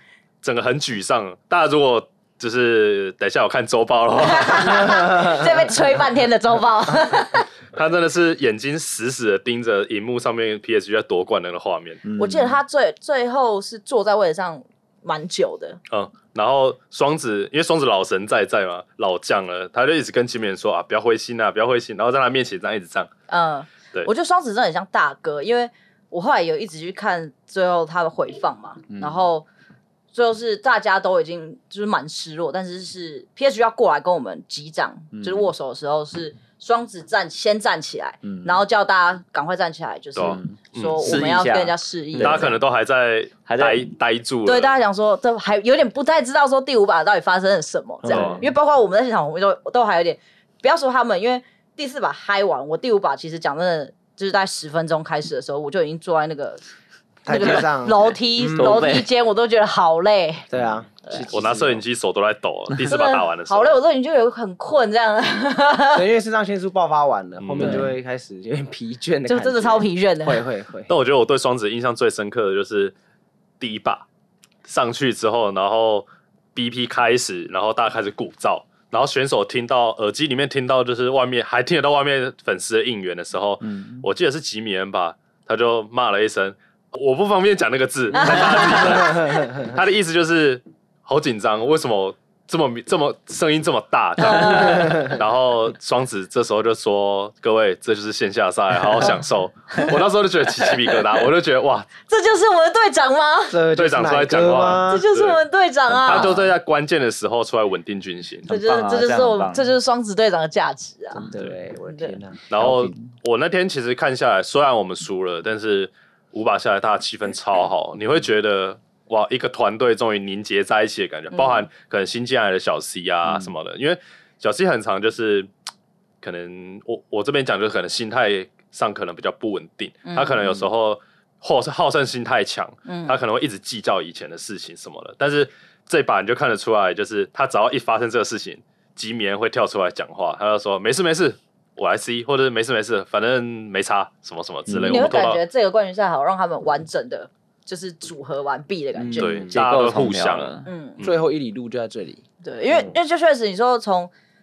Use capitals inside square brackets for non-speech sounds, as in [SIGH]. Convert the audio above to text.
整个很沮丧。大家如果就是等一下我看周报 [LAUGHS] 的话，这被吹半天的周 [LAUGHS] 报，他真的是眼睛死死的盯着荧幕上面 PSG 在夺冠的那个画面，嗯我记得他最最后是坐在位置上蛮久的，嗯，然后双子，因为双子老神在在嘛，老将了，他就一直跟金明说啊，不要灰心啊，不要灰心，然后在他面前这样一直这样，嗯，对我觉得双子真的很像大哥，因为我后来有一直去看最后他的回放嘛，嗯然后最后是大家都已经就是蛮失落，但是是 PH 要过来跟我们击掌，嗯就是握手的时候是双子站先站起来，嗯然后叫大家赶快站起来，就是对啊说嗯我们要示意跟一下人家示意，对大家可能都还在还在呆呆住了，对，大家讲说，这还有点不太知道说第五把到底发生了什么这样，嗯因为包括我们在现场，我们都都还有点，不要说他们，因为第四把嗨完，我第五把其实讲真的，就是在十分钟开始的时候，我就已经坐在那个台阶上，楼梯、嗯楼梯间，我都觉得好累，对啊，呃哎我拿摄影机手都在抖， [LAUGHS] 第四真把的打完的时候，好累，我都已经就有很困这样，对，因为肾上腺素爆发完了，嗯后面就会开始有点疲倦的，就真的超，疲倦会的。会会，但我觉得我对双子印象最深刻的就是第一把上去之后，然后 BP 开始，然后大家开始鼓噪，然后选手听到耳机里面听到就是外面还听得到外面粉丝的应援的时候，嗯我记得是吉米恩吧，他就骂了一声，我不方便讲那 [LAUGHS] 个字，但大家自己猜他的意思就是好紧张，为什么这么这么声音这么大？这样嗯 [LAUGHS] 然后双子这时候就说：“各位，这就是线下赛，好好享受。” [LAUGHS] 我那时候就觉得起鸡皮疙瘩，我就觉得哇，这就是我们的队长吗？这队长出来讲话歌吗这？就是我们队长他啊！就在关键的时候出来稳定军心。这就是很棒啊这就是这样我很们棒这就是双子队长的价值啊！对，我的天哪！然后小品我那天其实看下来，虽然我们输了，但是五把下来，大家气氛超好，你会觉得。哇，一个团队终于凝结在一起的感觉，嗯包含可能新进来的小 C 啊嗯什么的，因为小 C 很常就是可能我我这边讲就是可能心态上可能比较不稳定，嗯他可能有时候好好胜心太强，嗯他可能会一直计较以前的事情什么的。但是这把你就看得出来，就是他只要一发生这个事情，吉米恩会跳出来讲话，他就说没事没事，我来 C，或者是没事没事，反正没差，什么什么之类。嗯我你们会拖感到觉这个冠军赛好让他们完整的就是组合完毕的感嗯觉。对，结大家构都重互调相了，嗯，最后一里路就在这里，对，因为嗯因为就确实你说从